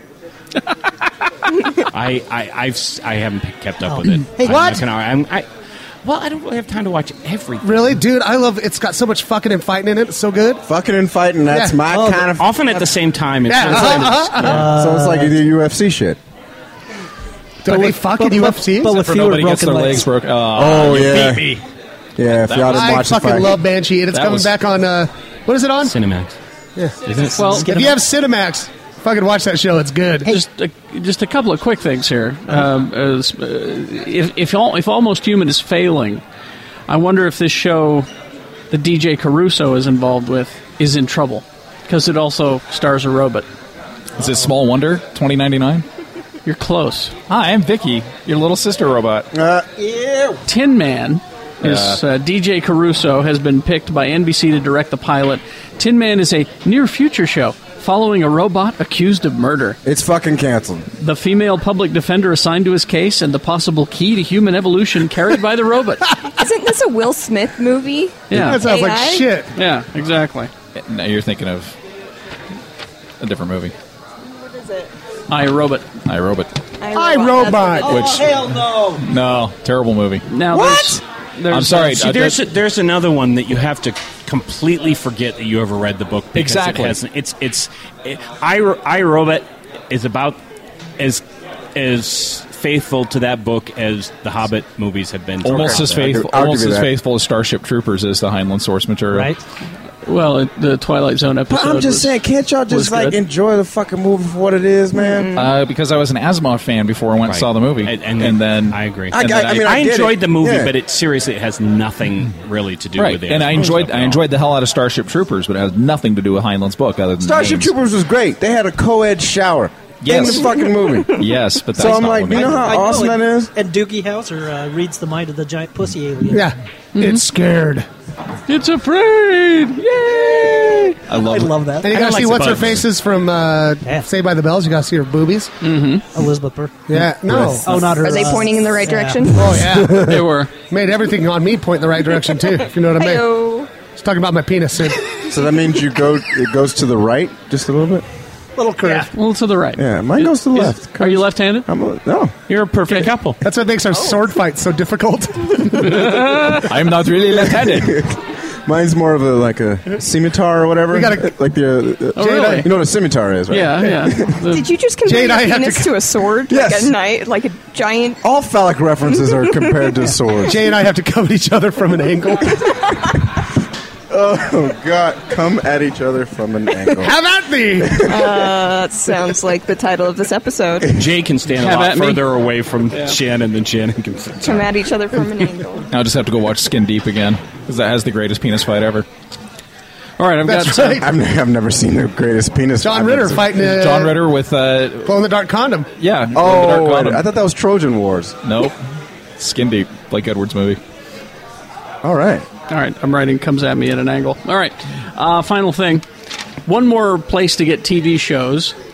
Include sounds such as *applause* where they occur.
I, I, I've, s- I haven't kept up with it. Hey, I'm what? not gonna- I'm- I- well, I don't really have time to watch everything. Really, dude? I love. It's got so much fucking and fighting in it. It's so good. Fucking and fighting. That's my kind of. Often at the same time. It's Yeah, *laughs* it's- uh-huh, uh-huh. Yeah, So it's like you do UFC shit. Are they fucking UFC? Except for nobody gets their legs broke. Oh, you yeah. beat me. Yeah, if That y'all was- didn't I watch the fucking fight. love Banshee, and it's That coming was- back on. Uh, what is it on? Cinemax. Yeah. Isn't it- Well, if you have Cinemax, fucking watch that show. It's good. Just a, just a couple of quick things here. Um, uh, s- uh, if if, all, if almost human is failing, I wonder if this show that DJ Caruso is involved with is in trouble because it also stars a robot. Is it Small Wonder? Twenty ninety nine. You're close. Hi, I'm Vicky, your little sister robot. Tin Man is Yeah. uh, DJ Caruso has been picked by NBC to direct the pilot. Tin Man is a near future show following a robot accused of murder. It's fucking canceled. The female public defender assigned to his case and the possible key to human evolution carried by the *laughs* robot. Isn't this a Will Smith movie? Yeah. That sounds like AI? shit. Yeah, exactly. No, you're thinking of a different movie. What is it? I Robot. I Robot. I, Robot. Oh, Which- hell no. No, terrible movie. Now What? I'm sorry. See, uh, there's that- there's another one that you have to completely forget that you ever read the book. because it Exactly. has- it's it's it, I I Robot is about as as faithful to that book as the Hobbit movies have been. to almost that. as faithful, almost as faithful as Starship Troopers is the Heinlein source material. Right. Well, it, the Twilight Zone episode. But I'm just was- saying, can't y'all was just like good. enjoy the fucking movie for what it is, man? Uh, because I was an Asimov fan before I went and Right. saw the movie, And- and, and then I agree. and then get it. enjoyed the movie, Yeah. but it seriously it has nothing really to do right, with it. and I enjoyed I enjoyed the hell out of Starship Troopers, but it has nothing to do with Heinlein's book other than Starship names. Troopers was great. They had a co-ed shower Yes. in the fucking *laughs* movie. Yes, but that's so I'm not like, what you know made it. how awesome that and, is? And Doogie Howser uh, reads the mind of the giant pussy alien. Yeah, Mm-hmm. it's scared. It's afraid. *laughs* Yay! I love, I love that. And you I gotta don't see like what's her bugs. faces from uh, Saved by the Bells. You gotta see her boobies. Mm-hmm. Elizabeth Burr. Yeah, no. Oh, not her. Are they uh, pointing in the right yeah. direction? Oh yeah, They were. made everything on me point in the right direction too. If you know what I mean. Heyo. It's talking about my penis. *laughs* Sid. So that means you go. It goes to the right just a little bit. Little curve. A little to the right. Yeah, mine goes to the Is- left. Are you left-handed? I'm a, no. You're a perfect couple. That's what makes our Oh. sword fight so difficult. I'm not *laughs* really left-handed. Mine's more of a like a scimitar or whatever. We gotta- like the. Uh, Oh, really? You know what a scimitar is, right? Yeah, *laughs* yeah. Did you just compare Jade, I your have penis to to, a sword? Yes. Like a knife, like a giant. All phallic references are compared to swords. Jay and I have to cover each other from *laughs* an angle. Oh God! Come at each other from *laughs* an angle. Have at thee! That sounds like the title of this *laughs* episode. Jay can stand a Have lot at me. further away from Shannon than Shannon can. Come at each other from an angle. Now I just have to go watch Skin Deep again because that has the greatest penis fight ever. All right, I've That's got some- right. I've, ne- I've never seen the greatest penis. John I've Ritter never seen- fighting uh, John Ritter with uh, glow in the dark condom. yeah. Oh, Dark Condom. I thought that was Trojan Wars. nope. Skin Deep, Blake Edwards movie. All right. All right, I'm writing comes at me at an angle. All right, uh, final thing. One more place to get TV shows.